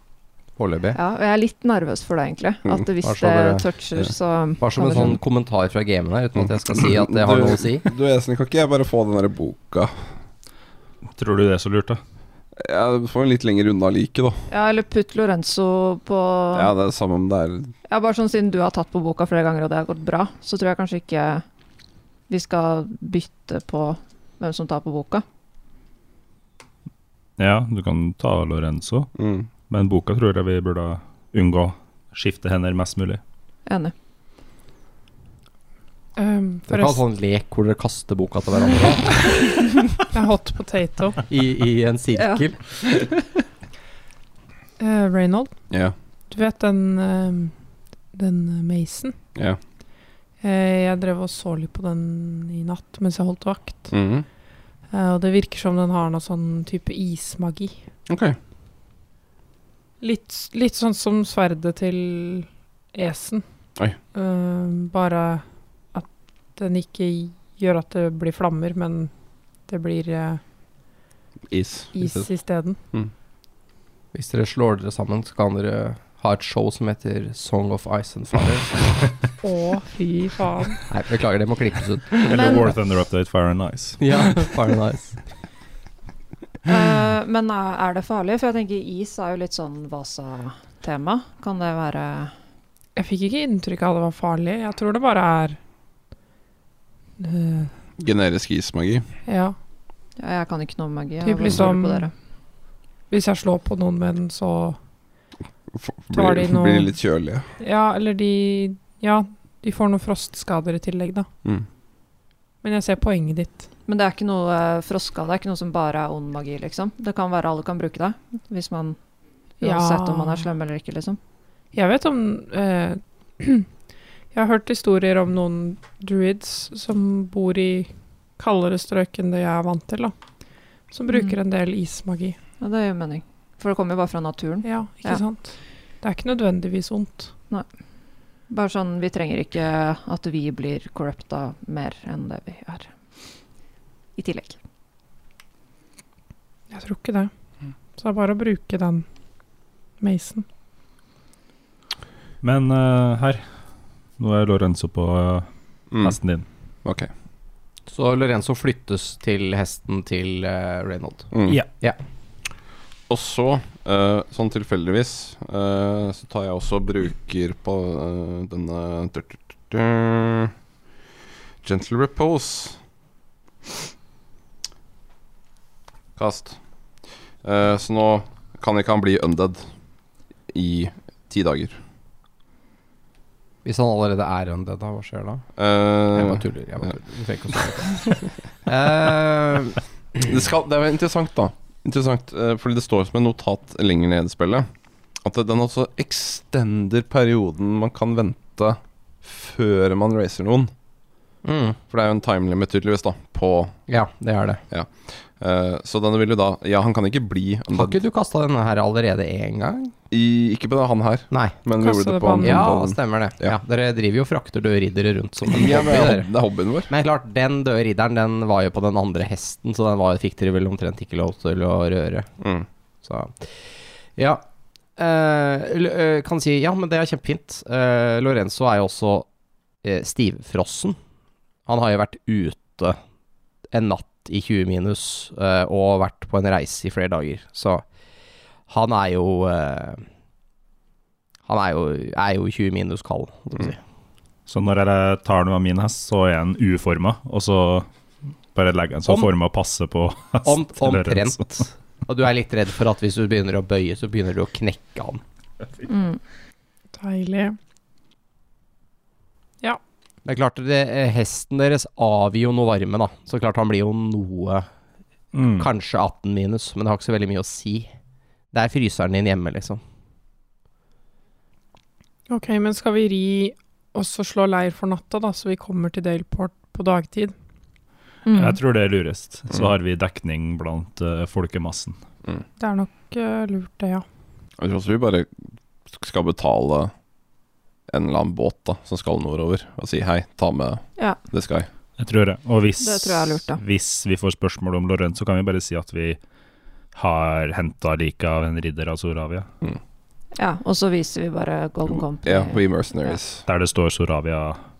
Foreløpig. Ja, og jeg er litt nervøs for det, egentlig. At hvis Bare så det Mm, dere- toucher, så Bare som kan en det sånn skje. kommentar fra gamen her, uten at jeg skal si at det har noe å si. Mm. Du Esen, kan ikke jeg bare få den der boka? Tror du det er så lurt, da? Jeg får den litt lenger unna liket, da. Ja, eller putt Lorenzo på Ja, ja. det er samme om det er bare sånn siden du har tatt på boka flere ganger, og det har gått bra, så tror jeg kanskje ikke vi skal bytte på hvem som tar på boka. Ja, du kan ta Lorenzo, mm. men boka tror jeg vi burde unngå. Skifte hender mest mulig. Enig. Um, Dere kan ha forresten, sånn lek hvor dere kaster boka til hverandre jeg er hot potato. i, i en sirkel. Eh, Reynold, Ja, du vet den, eh, den Mason? ja. Eh, jeg drev og så litt på den i natt mens jeg holdt vakt. Mhm. Eh, og det virker som den har noe sånn type ismagi. Ok. Litt, s- litt sånn som sverdet til Esen. Oi. Eh, bare at den ikke gjør at det blir flammer, men det blir eh, Is. is isteden. Hvis dere slår dere sammen, så kan dere ha et show som heter Song of Ice and Fire. Å, fy faen. Nei, beklager, det må klippes ut. Eller Men- War Thunder Update Fire and Ice. Ja, Fire and Ice. Mm. Eh, men er er det farlig? For jeg tenker is er jo litt sånn Vasa-tema. Kan det være Jeg fikk ikke inntrykk av at det var farlig. Jeg tror det bare er eh, Generisk ismagi. Ja. ja, Jeg kan ikke noe om magi. jeg Typ bare stoler liksom- på dere. Hvis jeg slår på noen med den, så F- Blir, Tar de noe- blir litt kjølige. Ja, eller de Ja, de får noen frostskader i tillegg, da. Mm. Men jeg ser poenget ditt. Men det er ikke noe eh, froska, det er ikke noe som bare er ond magi, liksom. Det kan være alle kan bruke det, hvis man Ja. Uansett om man er slem eller ikke, liksom. Jeg vet om eh, Jeg har hørt historier om noen druids som bor i kaldere strøk enn det jeg er vant til, da. Som Mm. bruker en del ismagi. Ja, det gir mening. For det kommer jo bare fra naturen. Ja, ikke Ja. sant? Det er ikke nødvendigvis ondt. Bare sånn, vi trenger ikke at vi blir corrupta mer enn det vi er. I tillegg. Jeg tror ikke det. Mm. Så det er bare å bruke den mason. Men eh, her Nå er Lorenzo på eh, Mm. hesten din. Ok. Så Lorenzo flyttes til hesten til eh, Reynold. Mm. Ja. Ja. Og så, eh, sånn tilfeldigvis, eh, så tar jeg også og bruker på eh, denne tut, tut, tut, tut. Gentle repose. Kast. Eh, så nå kan ikke han bli undead i ti dager. Hvis han allerede er undead, da, hva skjer da? Jeg Eh, bare tuller. Jeg bare tuller. Du trenger ikke å svare på det. Eh, Det, skal, det er jo interessant, da. Interessant, eh, fordi det står som en notat lenger ned i spillet at den også extender perioden man kan vente før man racer noen. Eh, mm, For det er jo en time limit, tydeligvis, da, på ja, det er det. eh, Så denne vil jo da Ja, han kan ikke bli Har undead. ikke du kasta denne her allerede én gang? I, ikke på det, han her, Nei. men vi Kaste gjorde det det på på han. Mm, Ja, på han. stemmer det. Ja. Ja, Dere driver jo og frakter døde riddere rundt som en Ja, men hobby, det er dere. hob- det er hobbyen vår. Men klart, den døde ridderen den var jo på den andre hesten, så den var, fikk dere vel omtrent ikke lov til å røre. Mm. Så ja. Eh, l- eh, kan si ja, men det er kjempefint. Eh, Lorenzo er jo også eh, stivfrossen. Han har jo vært ute en natt i 20 minus eh, og vært på en reise i flere dager, så han er jo eh, Han er jo, er jo 20 minus kald, holdt jeg på å si. Så når jeg tar noe av min hest, så er den uforma, og så bare legger jeg den så Om- forma passer på hest. Om, til Lorenzo. omtrent. Og du er litt redd for at hvis du begynner å bøye, så begynner du å knekke han. Mm. Deilig. Det er klart, det, eh, hesten deres avgir jo noe varme, da. Så klart han blir jo noe Mm. Kanskje 18 minus, men det har ikke så veldig mye å si. Det er fryseren din hjemme, liksom. Ok, men skal vi ri og så slå leir for natta, da, så vi kommer til Daleport på dagtid? Mm. Jeg tror det er lurest. Så Mm. har vi dekning blant eh, folkemassen. Det er nok eh, lurt, det, ja. Jeg tror også vi bare skal betale en eller annen båt da som skal nordover, og si hei, ta med Ja. The Sky. Jeg tror det. Og hvis, Det tror jeg er lurt, da. hvis vi får spørsmål om Lorent, så kan vi bare si at vi har henta liket av en ridder av Soravia. Ja, og så viser vi bare Golden Company. Ja, we mercenaries. Der det står Soravia